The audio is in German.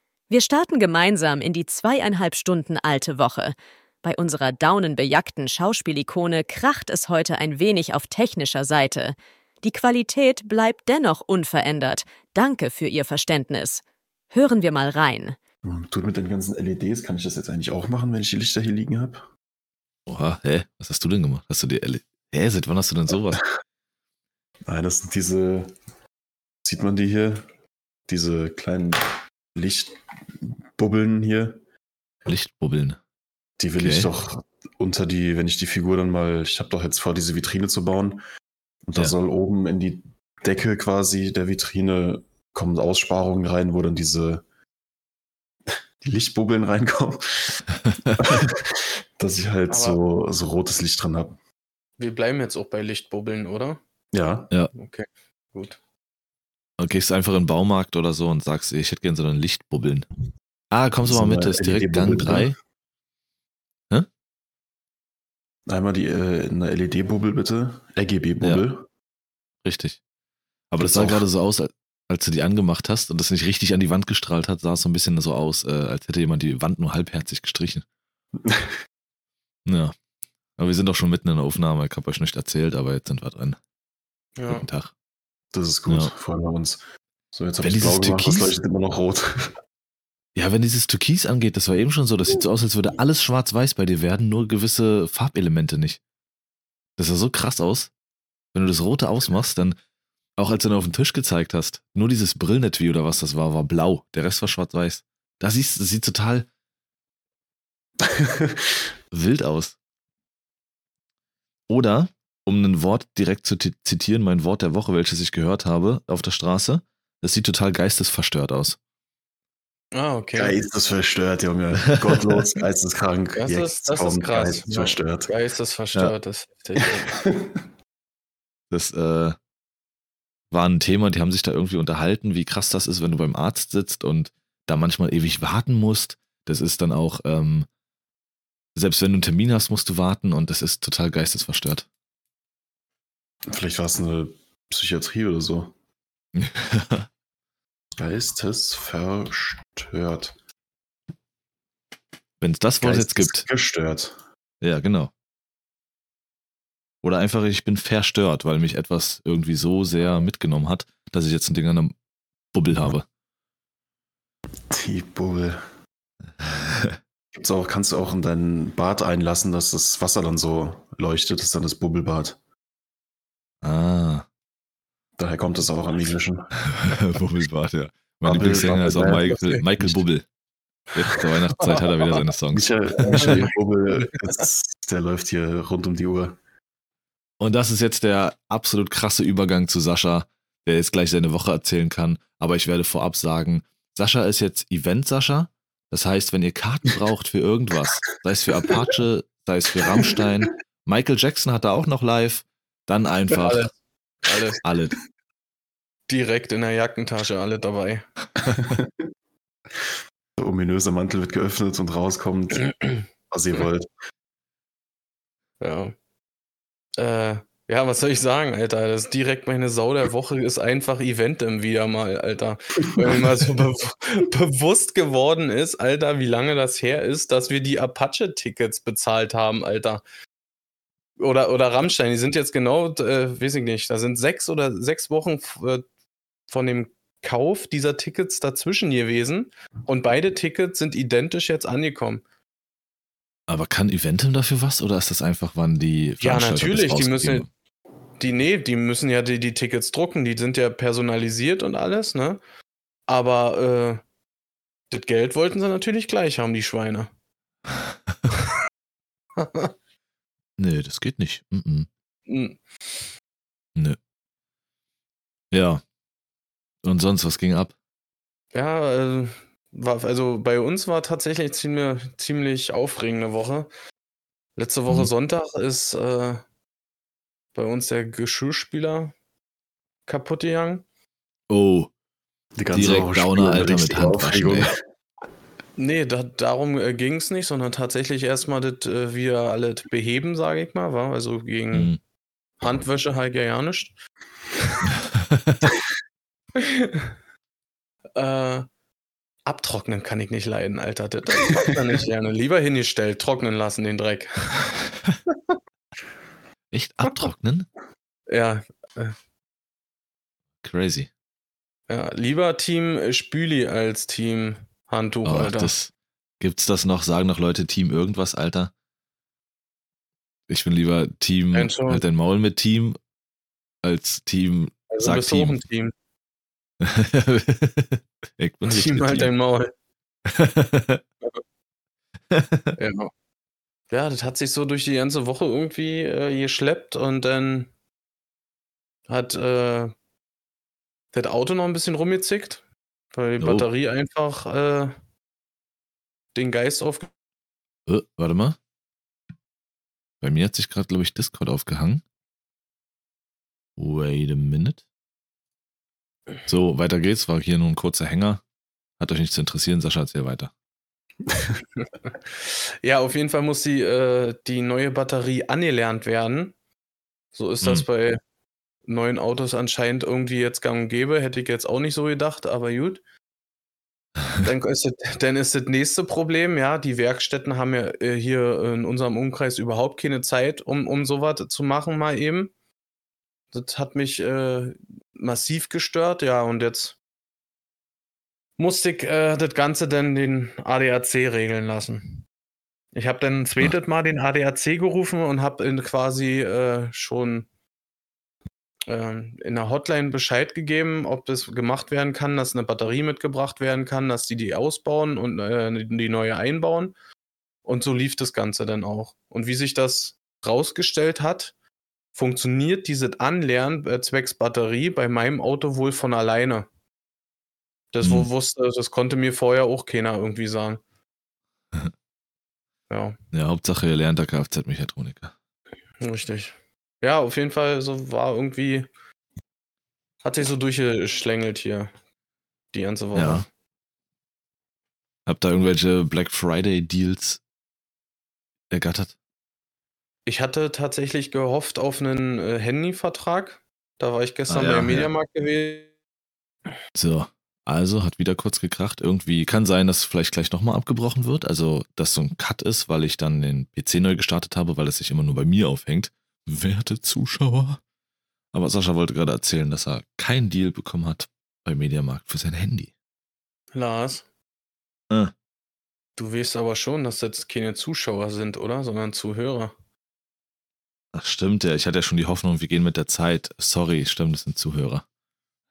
Wir starten gemeinsam in die zweieinhalb Stunden alte Woche. Bei unserer daunenbejagten Schauspielikone kracht es heute ein wenig auf technischer Seite. Die Qualität bleibt dennoch unverändert. Danke für Ihr Verständnis. Hören wir mal rein. Tut mit den ganzen LEDs, kann ich das jetzt eigentlich auch machen, wenn ich die Lichter hier liegen habe? Oha, hä? Was hast du denn gemacht? Hast du die LED? Hä, seit wann hast du denn sowas? Nein, das sind diese, sieht man die hier? Diese kleinen Lichtbubbeln hier. Lichtbubbeln. Die will Okay. ich doch unter die, wenn ich die Figur dann mal, ich habe doch jetzt vor, diese Vitrine zu bauen. Und da Ja. soll oben in die Decke quasi der Vitrine kommen Aussparungen rein, wo dann diese die Lichtbubbeln reinkommen. Dass ich halt Aber- so, so rotes Licht dran habe. Wir bleiben jetzt auch bei Lichtbubbeln, oder? Ja. Okay, gut. Und gehst einfach in den Baumarkt oder so und sagst, ich hätte gerne so einen Lichtbubbeln. Ah, kommst du mal mit, das ist direkt Gang LED-Bubbel, 3. Einmal die äh, eine LED-Bubbel bitte. RGB-Bubbel. Richtig. Aber das Gibt's sah gerade so aus, als- als du die angemacht hast und das nicht richtig an die Wand gestrahlt hat, sah es so ein bisschen so aus, äh, als hätte jemand die Wand nur halbherzig gestrichen. Ja. Aber wir sind doch schon mitten in der Aufnahme. Ich habe euch nicht erzählt, aber jetzt sind wir drin. Ja. Guten Tag. Das ist gut. Ja. Freuen wir uns. So, jetzt habe Wenn ich dieses blau gemacht, das Türkis- leuchtet immer noch rot. Ja, wenn dieses Türkis angeht, das war eben schon so, das sieht so aus, als würde alles schwarz-weiß bei dir werden, nur gewisse Farbelemente nicht. Das sah so krass aus. Wenn du das Rote ausmachst, dann, auch als du dann auf den Tisch gezeigt hast, nur dieses Brillenetui oder was das war, war blau. Der Rest war schwarz-weiß. Da siehst, das sieht total wild aus. Oder, um ein Wort direkt zu ti- zitieren, mein Wort der Woche, welches ich gehört habe auf der Straße, das sieht total geistesverstört aus. Ah, okay. Geistesverstört, Junge. Gottlos, geisteskrank. Das Jetzt ist- das ist krass. Geistesverstört. Geistesverstört, das ist heftig. Das äh, war ein Thema, die haben sich da irgendwie unterhalten, wie krass das ist, wenn du beim Arzt sitzt und da manchmal ewig warten musst. Das ist dann auch, ähm, selbst wenn du einen Termin hast, musst du warten und das ist total geistesverstört. Vielleicht war es eine Psychiatrie oder so. Geistesverstört. wenn es das Wort jetzt gibt, Gestört. ja, genau. Oder einfach, ich bin verstört, weil mich etwas irgendwie so sehr mitgenommen hat, dass ich jetzt ein Ding an der Bubbel habe. Die Bubbel. Gibt's auch, kannst du auch in dein Bad einlassen, dass das Wasser dann so leuchtet, das ist dann das Bubbelbad. Ah, Daher kommt es auch im Englischen. Bubbelbad, ja. Mein Lieblingssänger ist auch Michael, Bubble. Michael Bubbel. Jetzt zur Weihnachtszeit hat er wieder seine Songs. Michael, Michael Bubbel, der läuft hier rund um die Uhr. Und das ist jetzt der absolut krasse Übergang zu Sascha, der jetzt gleich seine Woche erzählen kann. Aber ich werde vorab sagen, Sascha ist jetzt Event-Sascha. Das heißt, wenn ihr Karten braucht für irgendwas, sei es für Apache, sei es für Rammstein, Michael Jackson hat da auch noch live, dann einfach Alles. Alles alle. direkt in der Jackentasche, alle dabei. Der ominöse Mantel wird geöffnet und rauskommt, was ihr wollt. Ja. Äh, ja, was soll ich sagen, Alter? Das ist direkt meine Sau der Woche ist einfach Eventem wieder mal, Alter. Weil mir mal so be bewusst geworden ist, Alter, wie lange das her ist, dass wir die Apache-Tickets bezahlt haben, Alter. Oder, oder Rammstein, die sind jetzt genau, äh, weiß ich nicht, da sind sechs oder sechs Wochen äh, von dem Kauf dieser Tickets dazwischen gewesen und beide Tickets sind identisch jetzt angekommen. Aber kann Eventim dafür was oder ist das einfach, wann die Ja, natürlich, die müssen? Die, nee, die müssen ja die, die Tickets drucken, die sind ja personalisiert und alles, ne? Aber äh, das Geld wollten sie natürlich gleich haben, die Schweine. Nee, das geht nicht. Mm Hm, Nö. Ja. Und sonst, was ging ab? ja, äh, war, also bei uns war tatsächlich ziemlich, ziemlich aufregende Woche. Letzte Woche Mhm. Sonntag ist äh, bei uns der Geschirrspüler kaputt gegangen. Oh, Die Direkt Woche Downer, Alter, mit Handwaschen. Nee, da, darum äh, ging es nicht, sondern tatsächlich erstmal das äh, wieder alles beheben, sage ich mal, war. Also gegen hm. Handwäsche halt ja nicht. Äh, abtrocknen kann ich nicht leiden, Alter. Das, macht man nicht gerne. Lieber hingestellt, trocknen lassen den Dreck. Echt abtrocknen? Ja, Crazy. ja. Lieber Team Spüli als Team Handtuch, Oh, Alter. das, gibt's das noch? Sagen noch Leute Team irgendwas, Alter? Ich bin lieber Team schon. halt dein Maul mit Team als Team also sag bist du auch Team. ein Team. ich bin Team halt dein Maul. Ja. ja, das hat sich so durch die ganze Woche irgendwie äh, geschleppt und dann hat äh, das Auto noch ein bisschen rumgezickt, weil die Oh. Batterie einfach äh, den Geist auf. Äh, warte mal. Bei mir hat sich gerade, glaube ich, Discord aufgehangen. Wait a minute. So, weiter geht's. War hier nur ein kurzer Hänger. Hat euch nicht zu interessieren. Sascha, erzähl weiter. Ja, auf jeden Fall muss die, äh, die neue Batterie angelernt werden. So ist das Hm. bei neuen Autos anscheinend irgendwie jetzt gang und gäbe. Hätte ich jetzt auch nicht so gedacht, aber gut. Dann ist, das, dann ist das nächste Problem, ja, die Werkstätten haben ja äh, hier in unserem Umkreis überhaupt keine Zeit, um, um sowas zu machen, mal eben. Das hat mich äh, massiv gestört, ja, und jetzt musste ich äh, das Ganze dann den ADAC regeln lassen. Ich habe dann zweites Mal den ADAC gerufen und habe quasi äh, schon in der Hotline Bescheid gegeben, ob das gemacht werden kann, dass eine Batterie mitgebracht werden kann, dass die die ausbauen und äh, die neue einbauen. Und so lief das Ganze dann auch. Und wie sich das rausgestellt hat, funktioniert dieses Anlernen äh, zwecks Batterie bei meinem Auto wohl von alleine. Das wo Hm. wusste, das konnte mir vorher auch keiner irgendwie sagen. Ja. Ja, Hauptsache ihr lernt der Kfz-Mechatroniker. Richtig. Ja, auf jeden Fall, so war irgendwie, hat sich so durchgeschlängelt hier die ganze Woche. Ja. Habt ihr irgendwelche Black Friday Deals ergattert? Ich hatte tatsächlich gehofft auf einen äh, Handyvertrag. Da war ich gestern Ah, ja, beim ja. Mediamarkt gewesen. So, also hat wieder kurz gekracht. Irgendwie kann sein, dass vielleicht gleich nochmal abgebrochen wird. Also, dass so ein Cut ist, weil ich dann den PC neu gestartet habe, weil es sich immer nur bei mir aufhängt. Werte Zuschauer. Aber Sascha wollte gerade erzählen, dass er keinen Deal bekommen hat bei Mediamarkt für sein Handy. Lars, Äh, du weißt aber schon, dass das keine Zuschauer sind, oder? Sondern Zuhörer. ach, stimmt ja. Ich hatte ja schon die Hoffnung, wir gehen mit der Zeit. Sorry, stimmt, das sind Zuhörer.